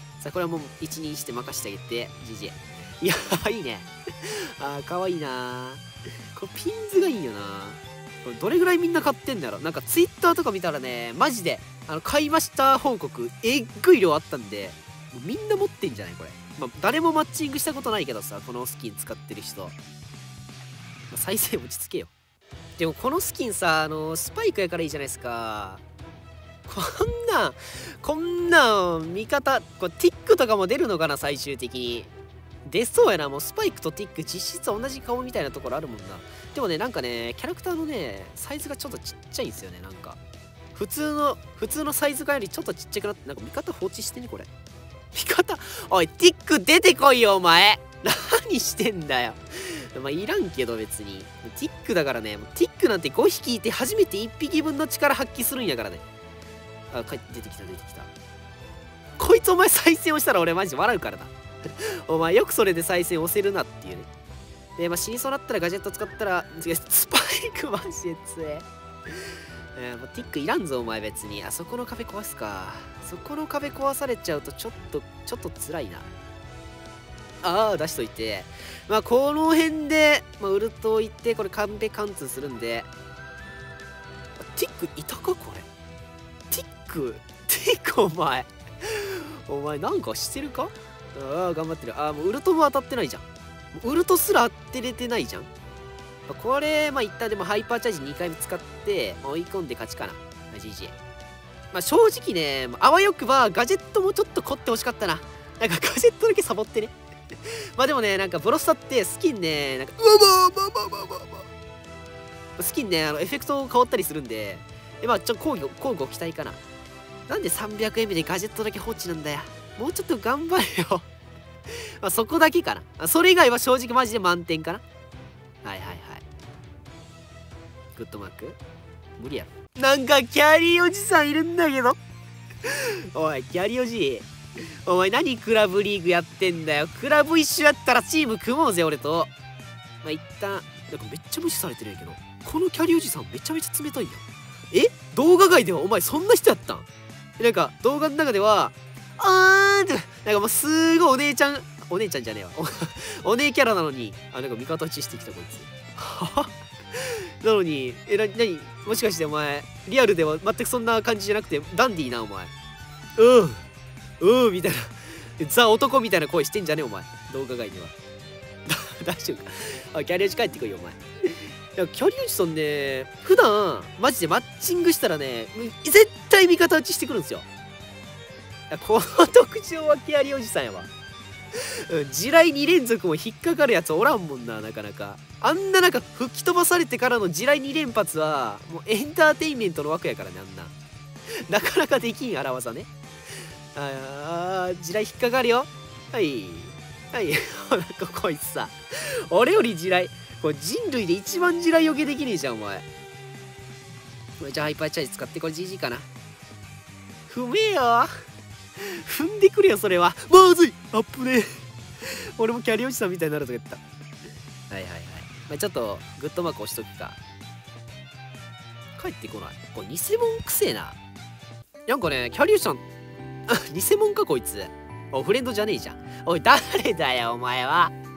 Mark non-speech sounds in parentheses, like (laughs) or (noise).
さあ、これはもう1、2して任してあげて、GG。いやいいね。あー、かわいいなこれピンズがいいよなこれどれぐらいみんな買ってんだろなんかツイッターとか見たらね、マジで、あの、買いました報告、えっぐい量あったんで、みんな持ってんじゃないこれ。まあ、誰もマッチングしたことないけどさ、このスキン使ってる人。まあ、再生落ち着けよ。でもこのスキンさ、あの、スパイクやからいいじゃないですか。こんな、こんな味方、これティックとかも出るのかな、最終的に。出そうやなもうスパイクとティック実質同じ顔みたいなところあるもんなでもねなんかねキャラクターのねサイズがちょっとちっちゃいんですよねなんか普通の普通のサイズ感よりちょっとちっちゃくなってなんか味方放置してねこれ味方。おいティック出てこいよお前。何してんだよ。まあいらんけど別に。ティックだからね。ティックなんて5匹いて初めて1匹分の力発揮するんやからね。あ帰って出てきた出てきた。こいつお前再戦をしたら俺マジ笑うからな。お前よくそれで再戦押せるなっていうね。でまあ死にそうだったらガジェット使ったらスパイクマジで強え。えー、もうティックいらんぞお前別に。あそこの壁壊すか。そこの壁壊されちゃうとちょっとちょっと辛いな。ああ出しといて。まあこの辺で、まあ、ウルト行ってこれ完璧貫通するんで。ティックいたかこれ？ティック？ティックお前。お前なんかしてるか？ああ頑張ってる。ああもうウルトも当たってないじゃん。ウルトすら当てれてないじゃん。これまあ一旦でもハイパーチャージ2回目使って追い込んで勝ちかな。GG まあ正直ねあわよくばガジェットもちょっと凝ってほしかったな。なんかガジェットだけサボってね。(laughs) まあでもねなんかブロスタってスキンねなんかうわまあまあまあまあまあ。まあスキンねあのエフェクト変わったりするんでえまあちょっと交互交互期待かな。なんで300円目でガジェットだけ放置なんだよ。もうちょっと頑張れよ。(laughs) まあそこだけかな。それ以外は正直マジで満点かなグッドマーク？無理やろ。なんかキャリーおじさんいるんだけど。おいキャリーおじお前何クラブリーグやってんだよ。クラブ一緒やったらチーム組もうぜ俺と。まあ一旦なんかめっちゃ無視されてるんやけど。このキャリーおじさんめちゃめちゃ冷たいやん。え？動画外ではお前そんな人やったん？なんか動画の中ではあーって。なんかもうすごいお姉ちゃんお姉ちゃんじゃねえわ。お (laughs) 姉キャラなのに。あなんか味方打ちしてきたこいつ。はなのにえなにもしかしてお前リアルでは全くそんな感じじゃなくてダンディーなお前。うん。うんみたいな。(laughs) ザ男みたいな声してんじゃねえお前。動画外には。(laughs) 大丈夫か？あキャリアジ帰ってこいよお前。いやキャリアジさんね普段マジでマッチングしたらね絶対味方打ちしてくるんですよ。この特徴はキャリアおじさんやわ。地雷2連続も引っかかるやつおらんもんななかなか。あんななんか吹き飛ばされてからの地雷2連発はもうエンターテインメントの枠やからねあんな。なかなかできん荒技ね。あー地雷引っかかるよ。はい。はい。なんかこいつさ。俺より地雷。これ人類で一番地雷よけできねえじゃんお前。じゃあハイパーチャージ使ってこれ GG かな。踏めよ踏んでくれよそれは。まずい。アップね俺もキャリーおじさんみたいになるとか言った。はいはいはい、まあ、ちょっとグッドマーク押しとくか。帰ってこない。これ偽物くせえな。なんかねキャリーおじさん (laughs) 偽物かこいつ。おフレンドじゃねえじゃん。おい誰だよお前は。